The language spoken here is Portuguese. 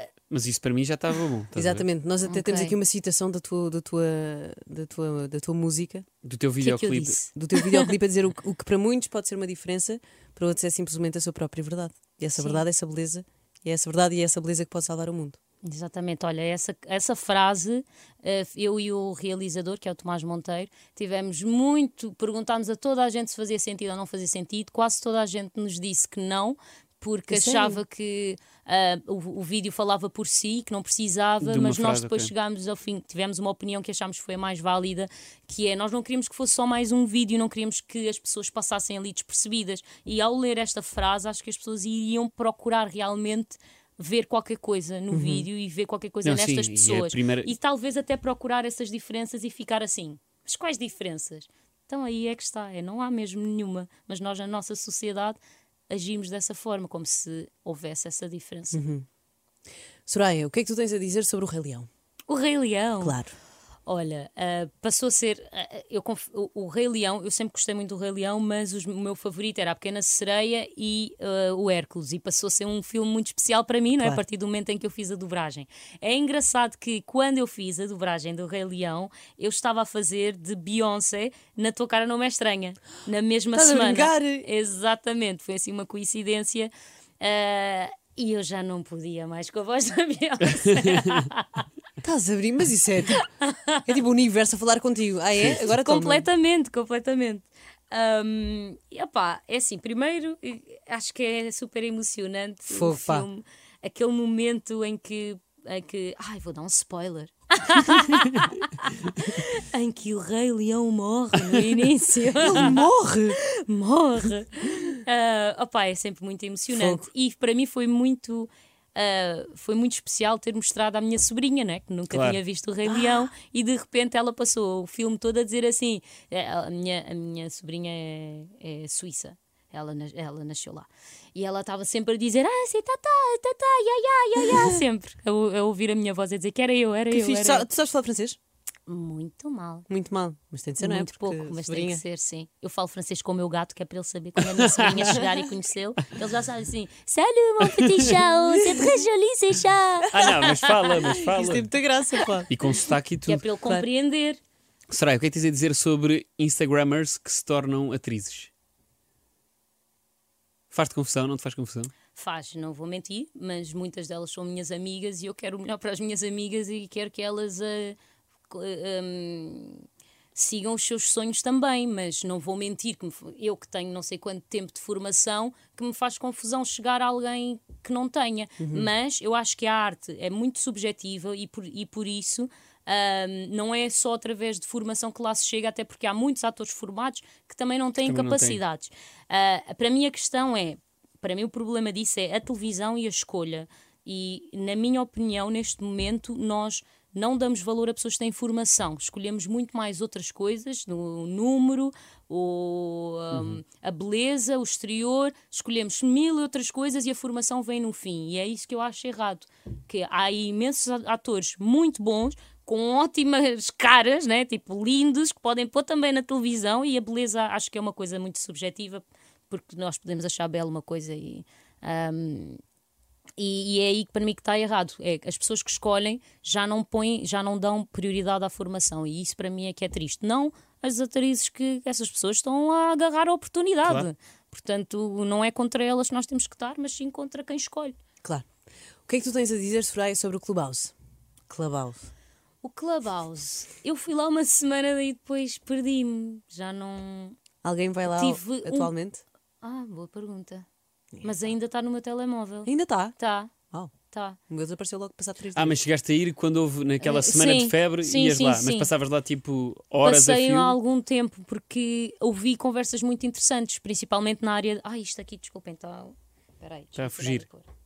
Mas isso para mim já estava bom. estás a ver? Exatamente. Nós até temos Ok. aqui uma citação da tua, da tua, da tua, da tua música, Do teu o que é que eu videoclipe. disse? do teu videoclipe, a dizer o, que- o que para muitos pode ser uma diferença, para outros é simplesmente a sua própria verdade. E essa verdade, essa é beleza, e é essa verdade e essa beleza que pode salvar o mundo. Exatamente, olha, essa, essa frase, eh, eu e o realizador, que é o Tomás Monteiro, tivemos muito, perguntámos a toda a gente se fazia sentido ou não fazia sentido, quase toda a gente nos disse que não, porque A sério? achava que ah, o, o vídeo falava por si, que não precisava, De uma mas nós frase, depois ok. chegámos ao fim, tivemos uma opinião que achámos que foi a mais válida, que é, nós não queríamos que fosse só mais um vídeo, não queríamos que as pessoas passassem ali despercebidas, e ao ler esta frase, acho que as pessoas iriam procurar realmente ver qualquer coisa no vídeo e ver qualquer coisa Uhum. Não, nestas sim, e é a pessoas. primeira- E talvez até procurar essas diferenças e ficar assim. Mas quais diferenças? Então aí é que está, é, não há mesmo nenhuma. Mas nós, na nossa sociedade, agimos dessa forma, como se houvesse essa diferença. Uhum. Soraya, o que é que tu tens a dizer sobre o Rei Leão? O Rei Leão. Claro. Olha, ah, passou a ser. ah, eu conf- o, o Rei Leão, eu sempre gostei muito do Rei Leão, mas os- o meu favorito era a Pequena Sereia e ah, o Hércules. E passou a ser um filme muito especial para mim, não é? Claro. A partir do momento em que eu fiz a dobragem. É engraçado que quando eu fiz a dobragem do Rei Leão, eu estava a fazer de Beyoncé na tua cara não é estranha, na mesma Estás a semana. brincar? Exatamente, foi assim uma coincidência. Ah, e eu já não podia mais com a voz da Beyoncé. Estás a abrir, mas isso é tipo, é tipo o universo a falar contigo. Ah, é? Agora toma. completamente, completamente. Hum, e opá, é assim, primeiro eh, acho que é super emocionante o Fogo, pá. filme, aquele momento em que, em que ai, vou dar um spoiler. em que o Rei Leão morre no início. Ele morre! morre. Ah, opá, é sempre muito emocionante. Fogo. E para mim foi muito. ah, foi muito especial ter mostrado à minha sobrinha, né, que nunca Claro. tinha visto o Rei Leão, Ah. e de repente ela passou o filme todo a dizer assim: eh, a minha, a minha sobrinha é, é suíça, ela, nas- ela nasceu lá. E ela estava sempre a dizer: Ah, sim, tá, tá, tá, tá, ia, ia, ia, ia", sempre a, ou- a ouvir a minha voz a dizer que era eu, era Que eu. fixe. Era Sa- Tu sabes falar francês? eu. Muito mal. Muito mal. Mas tem de ser, não é? Muito Porque pouco, mas tem sobrinha. que ser, sim. Eu falo francês com o meu gato, que é para ele saber quando a minha sobrinha chegar e conhecê-lo. Ele já sabe assim: Salut, mon petit chat, c'est très joli, c'est chat. Ah, não, mas fala, é mas Isso fala. tem muita graça, pá. E com sotaque e Que é tudo. para ele compreender. Será? O que é que tens a dizer sobre Instagrammers que se tornam atrizes? Faz-te confusão? Não te faz confusão? Faz, não vou mentir, mas muitas delas são minhas amigas e eu quero o melhor para as minhas amigas e quero que elas ah, co- ah, hum, sigam os seus sonhos também, mas não vou mentir que me f- eu que tenho não sei quanto tempo de formação que me faz confusão chegar a alguém que não tenha. Uhum. Mas eu acho que a arte é muito subjetiva e por, e por isso hum, não é só através de formação que lá se chega, até porque há muitos atores formados que também não têm Também não têm. capacidades. Ah, para mim a questão é, para mim o problema disso é a televisão e a escolha. E na minha opinião, neste momento, nós não damos valor a pessoas que têm formação. Escolhemos muito mais outras coisas, no número, o, hum, a beleza, o exterior. Escolhemos mil e outras coisas e a formação vem no fim. E é isso que eu acho errado. Que há imensos a- atores muito bons, com ótimas caras, né? tipo lindos, que podem pôr também na televisão. E a beleza acho que é uma coisa muito subjetiva, porque nós podemos achar bela uma coisa e. hum, e, e é aí que para mim que está errado. É que as pessoas que escolhem já não põem, já não dão prioridade à formação. E isso para mim é que é triste. Não as atrizes que essas pessoas estão a agarrar a oportunidade. Claro. Portanto, não é contra elas que nós temos que estar, mas sim contra quem escolhe. Claro. O que é que tu tens a dizer, Soraya, sobre o Clubhouse? Clubhouse. O Clubhouse, eu fui lá uma semana e depois perdi-me. Já não. Alguém vai lá Tive um- atualmente? Ah, boa pergunta. Mas tá. ainda está no meu telemóvel. Tá, Ainda está. Está, Uau. está. O meu desapareceu logo passado três dias. Ah, mas chegaste a ir quando houve naquela Eh, semana sim, de febre sim, ias sim, lá, mas sim. passavas lá tipo horas a Passei fio. algum tempo porque ouvi conversas muito interessantes, principalmente na área. Ah, isto aqui, desculpem, tá. está. Espera aí. Está Tá a fugir.